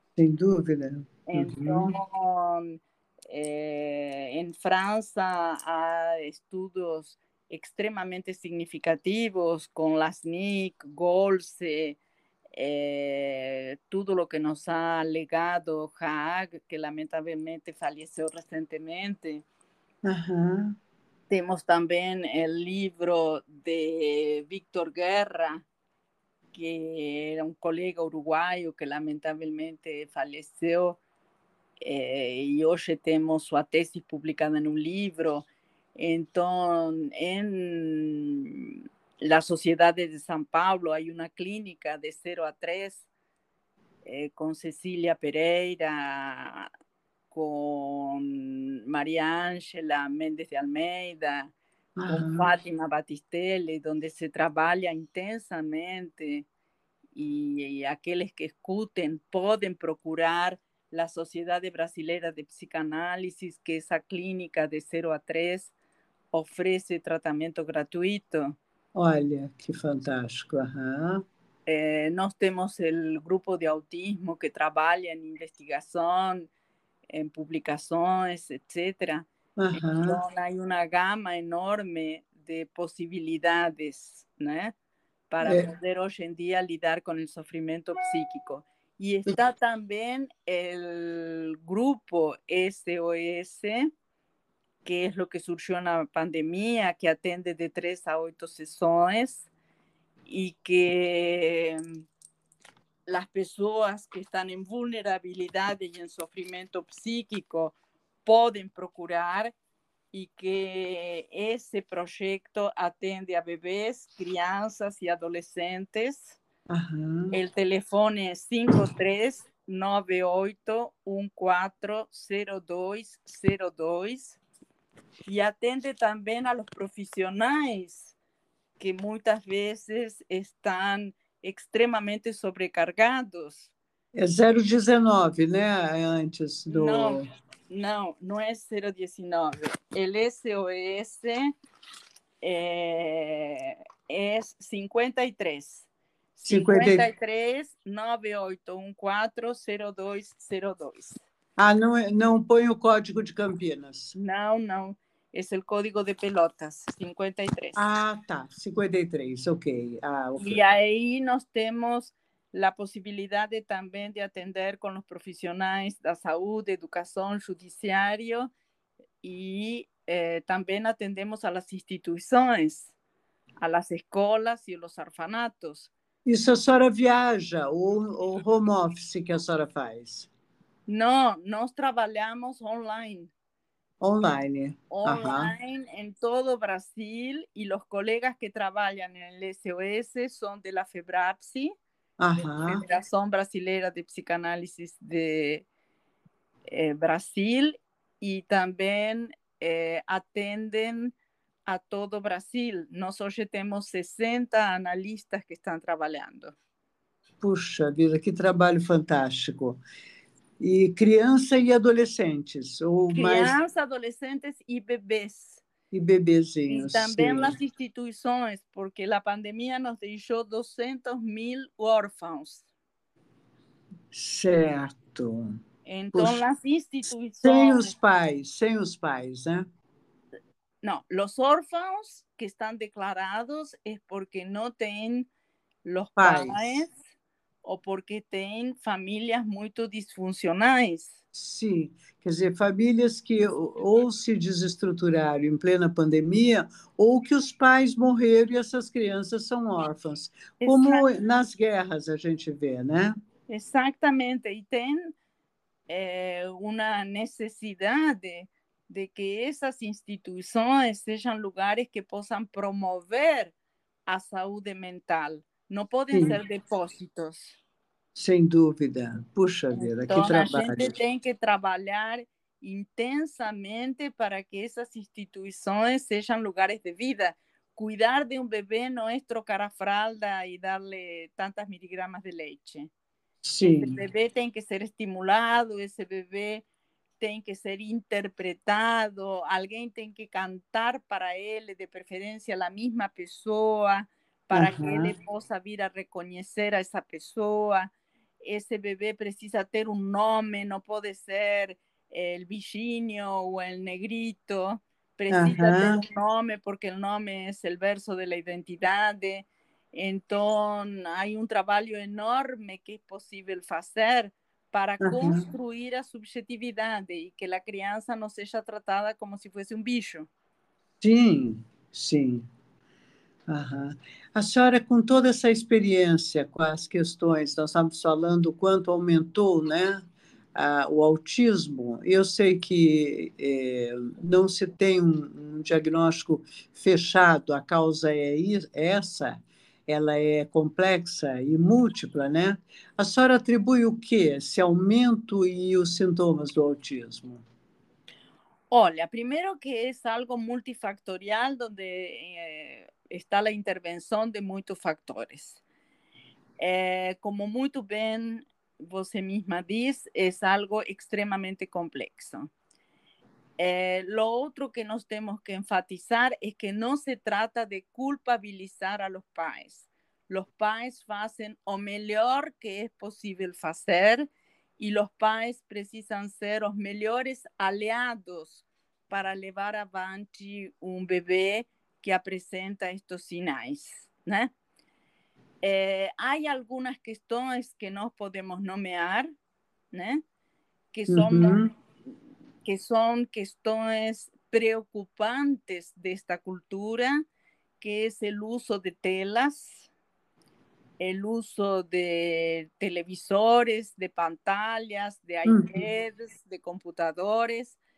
Sin duda. Entonces, eh, en Francia hay estudios extremadamente significativos con las NIC, GOLSE, eh, todo lo que nos ha legado Haag, que lamentablemente falleció recientemente. Tenemos también el libro de Víctor Guerra, que era un colega uruguayo que lamentablemente falleció. Eh, y hoy tenemos su tesis publicada en un libro. Entonces, en la Sociedad de San Pablo hay una clínica de 0 a 3 eh, con Cecilia Pereira, con María Ángela Méndez de Almeida, con Fátima Batistelli, donde se trabaja intensamente y, aquellos que escuten pueden procurar la Sociedad Brasileira de Psicanálisis, que esa clínica de 0 a 3 ofrece tratamiento gratuito Olha, que fantástico. Uhum. Nós temos o grupo de autismo que trabalha em investigação, em publicações, etc. Então, há uma gama enorme de possibilidades, né? Para é. poder hoje em dia lidar com o sofrimento psíquico. E está também o grupo SOS, que es lo que surgió en la pandemia, que atiende de tres a ocho sesiones y que mm, las personas que están en vulnerabilidad y en sufrimiento psíquico pueden procurar y que ese proyecto atiende a bebés, crianzas y adolescentes. El teléfono es 5398 140202 y atende también a los profesionales que muchas veces están extremamente sobrecargados. Es 019, ¿no? Antes do... no, no es 019. El SOS eh, es 53. 53 9814 0202. Ah, não, não põe o código de Campinas. Não, não. Esse é o código de Pelotas, 53. Ah, tá, 53, ok. Ah, okay. E aí nós temos a possibilidade também de atender com os profissionais da saúde, educação, judiciário e eh, também atendemos a las instituições, a las escolas e os orfanatos. Isso a senhora viaja ou, ou home office que a senhora faz? No, nos trabajamos online. Online. Online en todo Brasil y los colegas que trabajan en el SOS son de la FEBRAPSI, la Federación Brasilera de Psicanálisis de eh, Brasil, y también eh, atenden a todo Brasil. Nosotros tenemos 60 analistas que están trabajando. Puxa vida, que trabalho fantástico. E criança e adolescentes? Ou criança, mais... adolescentes e bebês. E bebezinhos. E também sim. nas instituições, porque a pandemia nos deixou 200 mil órfãos. Certo. Então, os... nas instituições. Sem os pais, sem os pais, né? no, los órfanos que están declarados es porque no tienen los padres o porque tienen familias muy disfuncionales. Sim, quer dizer, famílias que ou se desestruturaram em plena pandemia, ou que os pais morreram e essas crianças são órfãs, como nas guerras a gente vê, né? Exatamente, e tem é, uma necessidade de que essas instituições sejam lugares que possam promover a saúde mental, não podem Sim. ser depósitos. Sem dúvida. Puxa vida, então, que trabalho. A gente tem que trabalhar intensamente para que essas instituições sejam lugares de vida. Cuidar de um bebê não é trocar a fralda e dar-lhe tantas miligramas de leite. Sim. Esse bebê tem que ser estimulado, esse bebê tem que ser interpretado, alguém tem que cantar para ele, de preferência a mesma pessoa, para que ele possa vir a reconhecer a essa pessoa ese bebé precisa tener un nombre, no puede ser el bichinho o el negrito, precisa tener un nombre porque el nombre es el verso de la identidad. Entonces, hay un trabajo enorme que es posible hacer para construir a subjetividad y que la crianza no sea tratada como si fuese un bicho. Sí, sí. A senhora, com toda essa experiência com as questões, nós estamos falando o quanto aumentou né, a, o autismo. Eu sei que é, não se tem um, um, diagnóstico fechado, a causa é essa, ela é complexa e múltipla, né? A senhora atribui o que? Esse aumento e os sintomas do autismo? Olha, primeiro que é algo multifactorial, onde eh, está la intervención de muchos factores. Eh, como muy bien você misma dice, es algo extremadamente complejo. Eh, lo otro que nos tenemos que enfatizar es que no se trata de culpabilizar a los pais. Los pais hacen o mejor que es posible hacer y los pais precisan ser los mejores aliados para llevar adelante un bebé que apresenta estos sinais, né? Eh, hay algunas cuestiones que no podemos nomear, né? Que son, que son cuestiones preocupantes de esta cultura, que es el uso de telas, el uso de televisores, de pantallas, de iPads, de computadores,